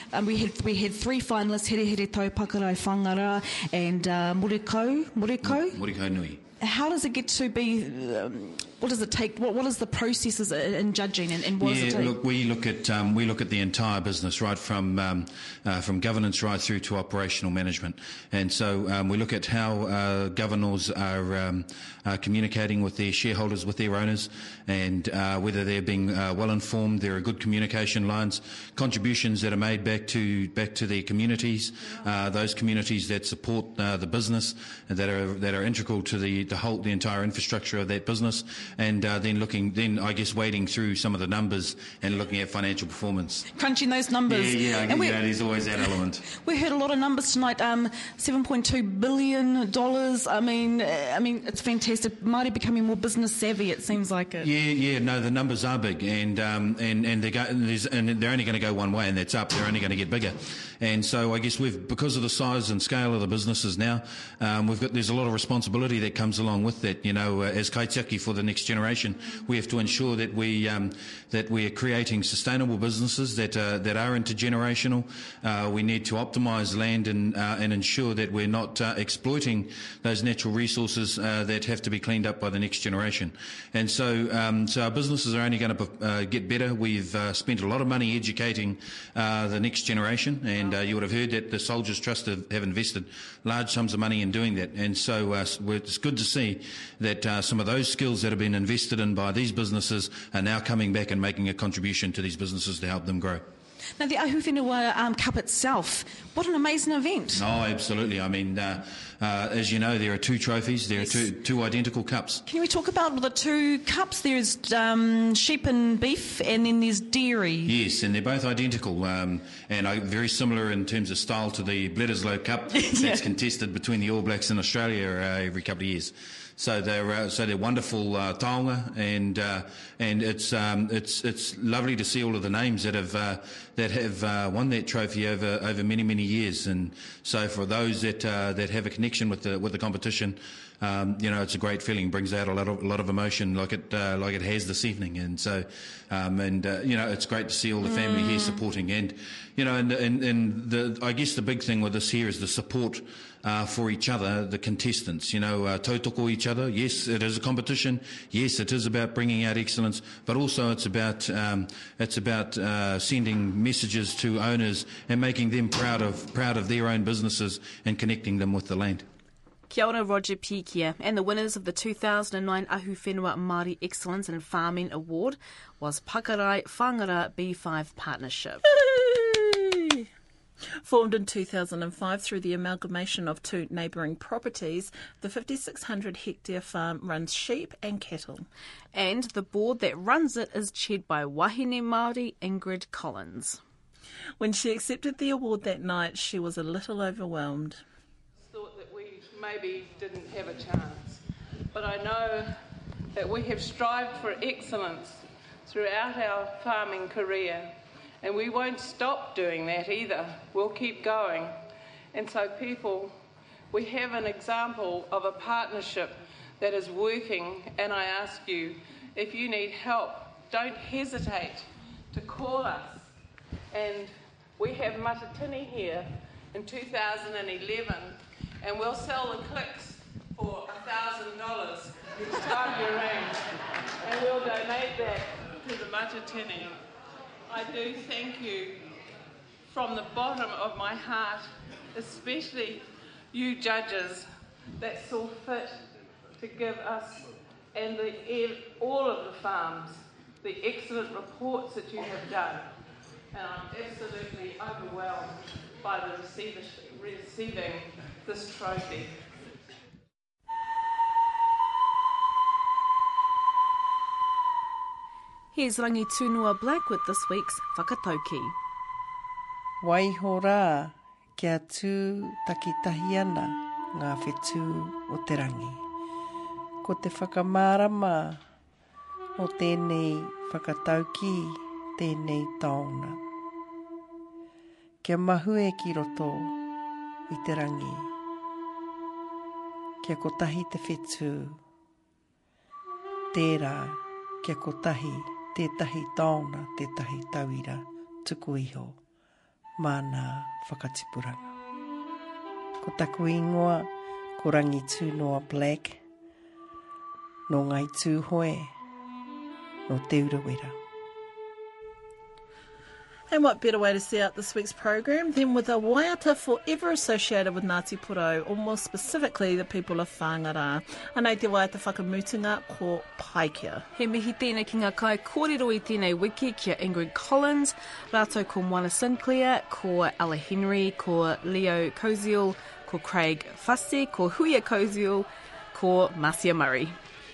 Um, we had we had three finalists: Hereheretau Pakarai Whangara and uh, Murikau, Murikau Nui. how does it get to be? Um, what does it take? What, what is the processes in judging, and, and what yeah, does it take? look, we look at um, we look at the entire business, right from um, uh, from governance right through to operational management, and so um, we look at how uh, governors are, um, are communicating with their shareholders, with their owners, and uh, whether they're being uh, well informed, there are good communication lines, contributions that are made back to back to their communities, uh, those communities that support uh, the business and that are that are integral to the the whole the entire infrastructure of that business, and uh, then looking then I guess wading through some of the numbers and looking at financial performance. Crunching those numbers. Yeah, yeah, And you we- know, there's always that element. We heard a lot of numbers tonight. Um, seven point two billion dollars. I mean, I mean, it's fantastic. Māori becoming more business savvy. It seems like it. Yeah, yeah, no, the numbers are big, and um, and and they're go, and there's- and they're only going to go one way, and that's up. They're only going to get bigger, and so I guess we've because of the size and scale of the businesses now, um, we've got there's a lot of responsibility that comes along with that. You know, uh, as kaitiaki for the next generation, we have to ensure that we um, that we are creating sustainable businesses that uh, that are intergenerational. Uh, we need to optimise land and uh, and ensure that we're not uh, exploiting those natural resources uh, that have to be cleaned up by the next generation. And so, um, so our businesses are only going to get better. We've spent a lot of money educating the next generation, and uh, you would have heard that the Soldiers Trust have, have invested large sums of money in doing that. And so, uh, it's good to see that uh, some of those skills that have been invested in by these businesses are now coming back and making a contribution to these businesses to help them grow. Now the Ahu Whenua um, Cup itself. What an amazing event. Oh, absolutely. I mean, uh, uh, as you know, there are two trophies. There are two, two identical cups. Can we talk about the two cups? There's um, sheep and beef, and then there's dairy. Yes, and they're both identical um, and uh, very similar in terms of style to the Bledisloe Cup that's contested between the All Blacks and Australia uh, every couple of years. So they're uh, so they're wonderful uh, taonga, and uh, and it's um, it's it's lovely to see all of the names that have uh, that have uh, won that trophy over over many many years. And so for those that uh, that have a connection with the with the competition, um, you know, it's a great feeling. Brings out a lot of a lot of emotion, like it uh, like it has this evening. And so, um, and uh, you know, it's great to see all the family here supporting. And you know, and and, and the I guess the big thing with this here is the support. Uh, for each other, the contestants, you know, uh, tautoko each other. Yes, it is a competition. Yes, it is about bringing out excellence, but also it's about um, it's about uh, sending messages to owners and making them proud of proud of their own businesses and connecting them with the land. Kia ora, Roger Pikia. And the winners of the 2009 Ahu Whenua Māori Excellence in Farming Award was Pakarai Whangara B5 Partnership. Formed in 2005 through the amalgamation of two neighbouring properties, the 5,600 hectare farm runs sheep and cattle. And the board that runs it is chaired by Wahine Māori Ingrid Collins. When she accepted the award that night, she was a little overwhelmed. Maybe didn't have a chance. But I know that we have strived for excellence throughout our farming career, and we won't stop doing that either. We'll keep going. And so, people, we have an example of a partnership that is working, and I ask you if you need help, don't hesitate to call us. And we have Matatini here in 2011, and we'll sell the clicks for $1,000 each time you and we'll donate that to the Matatini. I do thank you from the bottom of my heart, especially you judges that saw fit to give us and the, all of the farms the excellent reports that you have done. And I'm absolutely overwhelmed by the receiving this trophy. Here's Rangi Tunua Black with this week's Whakatauki. Waiho rā kia tū takitahi ana ngā whetū o te rangi. Ko te whakamārama o tēnei whakatauki, tēnei taona. Kia mahue ki roto i te rangi. Kia kotahi te whetū. Tērā, kia kotahi tētahi taona, tētahi tauira, tuku iho, mana whakatipuranga. Ko taku ingoa, ko rangi tūnoa black, no ngai tūhoe, no te urawera. And what better way to see out this week's program than with a waiata forever associated with Ngāti Porou, or more specifically the people of Whangara. Anei te waiata whakamutunga ko Paikea. He mihi tēnei ki ngā kai kōrero i tēnei wiki kia Ingrid Collins, rātou ko Moana Sinclair, ko Ella Henry, ko Leo Koziel, ko Craig Fussy, ko Huia Koziel, ko Marcia Murray.